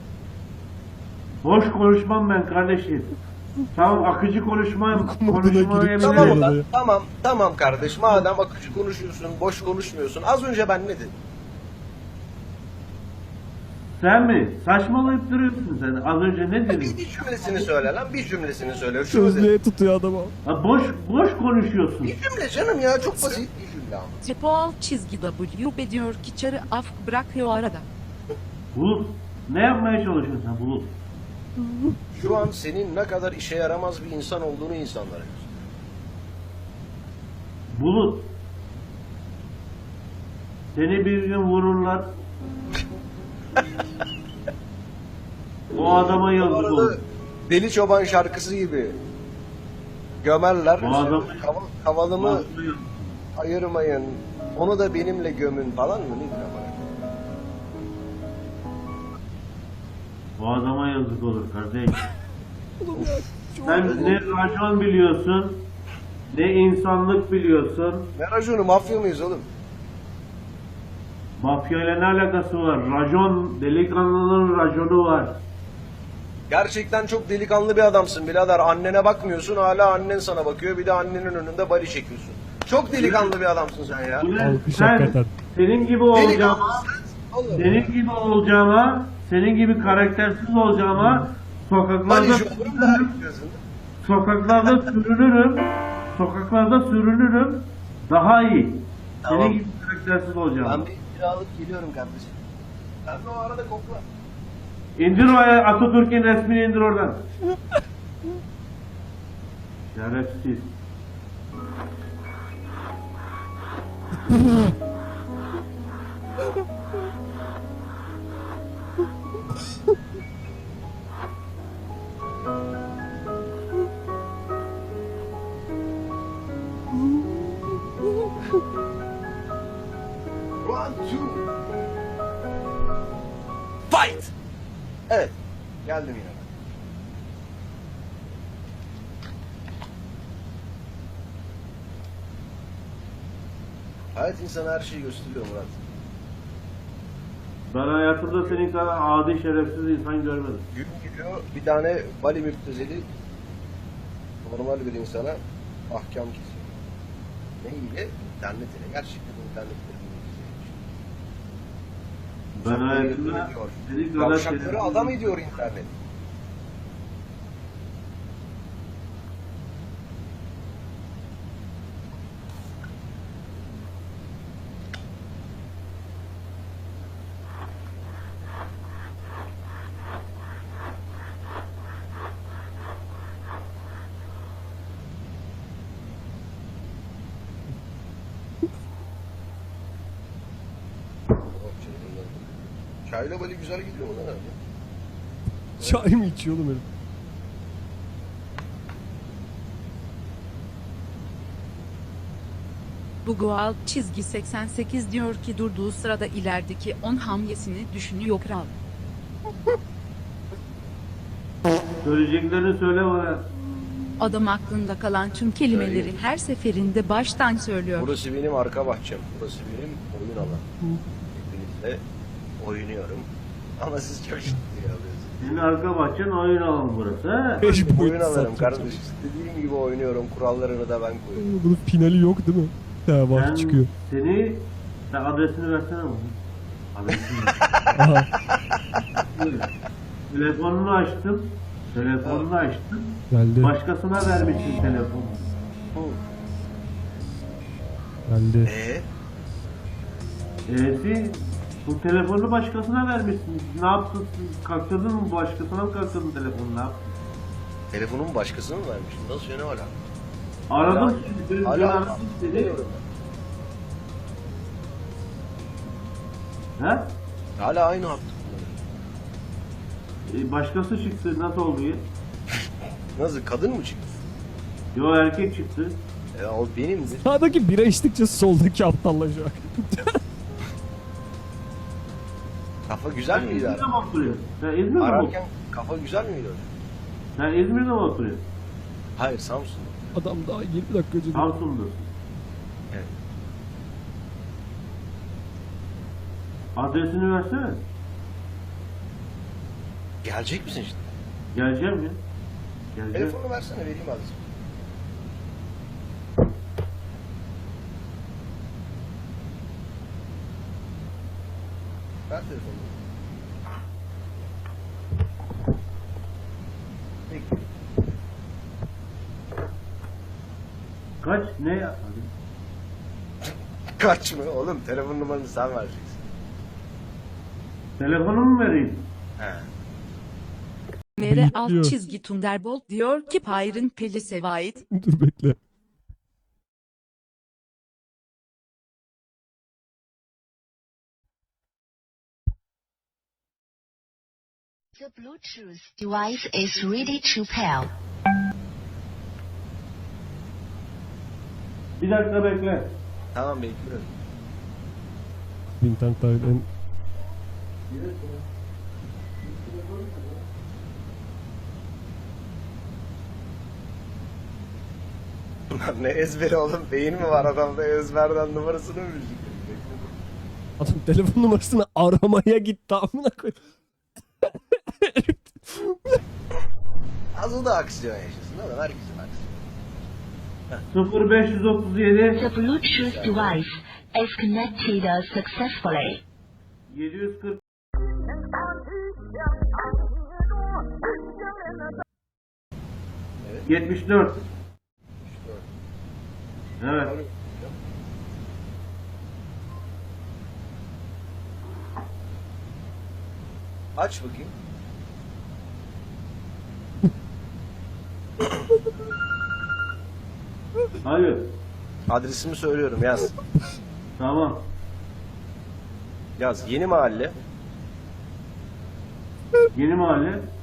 Boş konuşmam ben kardeşim. Tamam akıcı konuşmam. Konuşmaya Tamam tamam tamam kardeş madem akıcı konuşuyorsun boş konuşmuyorsun. Az önce ben ne dedim? Sen mi? Saçmalayıp duruyorsun sen. Az önce ne dedin? bir cümlesini söyle lan bir cümlesini söyle. De. Sözlüğe tutuyor adamı. Ha, boş boş konuşuyorsun. Bir cümle canım ya çok basit bir cümle ama. Cepol çizgi W diyor ki çarı af bırakıyor arada. Bulut. Ne yapmaya çalışıyorsun sen Bulut? Şu an senin ne kadar işe yaramaz bir insan olduğunu insanlara göster. Bulut. Seni bir gün vururlar. O adama Bu yazık olur. Deli Çoban şarkısı gibi gömerler. Bu adam- Kaval, kavalımı ayırmayın. Onu da benimle gömün falan mı? Nedir ama? Bu adama yazık olur kardeş. Sen ne racon biliyorsun, ne insanlık biliyorsun. Ne raconu mafya mıyız oğlum? Mafya ile ne alakası var? Racon, delikanlının raconu var. Gerçekten çok delikanlı bir adamsın birader. Annene bakmıyorsun hala annen sana bakıyor. Bir de annenin önünde bali çekiyorsun. Çok delikanlı bir adamsın sen ya. Ulan Alkış sen hakikaten. senin gibi Oğlum. senin gibi olacağıma, senin gibi karaktersiz olacağıma sokaklarda şu sokaklarda sürünürüm. Sokaklarda sürünürüm. Daha iyi. Tamam. Senin gibi karaktersiz olacağım. Ben bir kiralık geliyorum kardeşim. Sen de o arada kokla. İndir o Atatürk'ün resmini indir oradan. Şerefsiz. Hayat insana her şeyi gösteriyor Murat. Ben hayatımda senin kadar adi şerefsiz insan görmedim. Gün gidiyor bir tane Bali müptezeli normal bir insana ahkam kesiyor. Ne ile? İnternetine. Gerçekten internetine. Ben hayatımda senin kadar Yavşakları şerefsiz... adam ediyor internet. Çayla böyle güzel gidiyor mu lan abi? Çay mı içiyor oğlum herif? Bu Gual çizgi 88 diyor ki durduğu sırada ilerideki 10 hamlesini düşünüyor kral. Söyleyeceklerini söyle bana. Adam aklında kalan tüm kelimeleri her seferinde baştan söylüyor. Burası benim arka bahçem. Burası benim oyun alanım. Hepinizle oynuyorum. Ama siz çok ciddiye alıyorsunuz. Senin arka bahçen oyun alanı burası. ha? Beş oyun boyutlu alırım satacak. kardeş. İstediğim gibi oynuyorum. Kurallarını da ben koyuyorum. Bunun finali yok değil mi? Ha var Ben çıkıyor. seni sen adresini versene bana. Adresini Telefonunu açtım. Telefonunu açtım. geldi. Başkasına vermişsin telefonu. Geldi. Eee? E'si bu telefonu başkasına vermişsin. Ne yaptın? Kaktırdın mı? Başkasına mı kaktırdın telefonu? Ne yaptın? Telefonumu başkasına mı vermiştim? Nasıl ya ne var Aradım. Hala, Hala aradım? Hala aynı hattı kullanıyorum. E, başkası çıktı. Nasıl oldu ya? Nasıl kadın mı çıktı? Yo erkek çıktı. E, o benimdir. Sağdaki bira içtikçe soldaki aptallaşacak. Kafa güzel Sen miydi İzmir'de abi? mi oturuyorsun? Sen İzmir'de mi Ararken kafa güzel miydi hocam? Sen İzmir'de mi oturuyorsun? Hayır Samsun'da. Adam daha 20 dakika önce Samsun'dasın. Evet. Adresini versene. Gelecek misin işte? Geleceğim ya. Geleceğim. Telefonu versene vereyim adresi. Telefonu. Peki. Kaç? Ne? ya? Kaç mı? Oğlum telefon numaranı sen vereceksin. Telefonumu mu vereyim? He. Mere alt çizgi Thunderbolt diyor ki Pyre'ın Peli Sevait. Dur bekle. The Bluetooth device is ready to pair. Bir dakika bekle. Tamam bekliyorum. İnternet dahil en... Bunlar ne ezberi oğlum? Beyin mi var adamda ezberden numarasını mı bilecek? Adam telefon numarasını aramaya gitti amına koy. Az o da aksiyon yaşasın oğlum herkesin aksiyonu. 0537 The Bluetooth device is connected successfully. 740 74 Evet. Aç bakayım. Hayır. Adresimi söylüyorum yaz. Tamam. Yaz. Yeni mahalle. Yeni mahalle.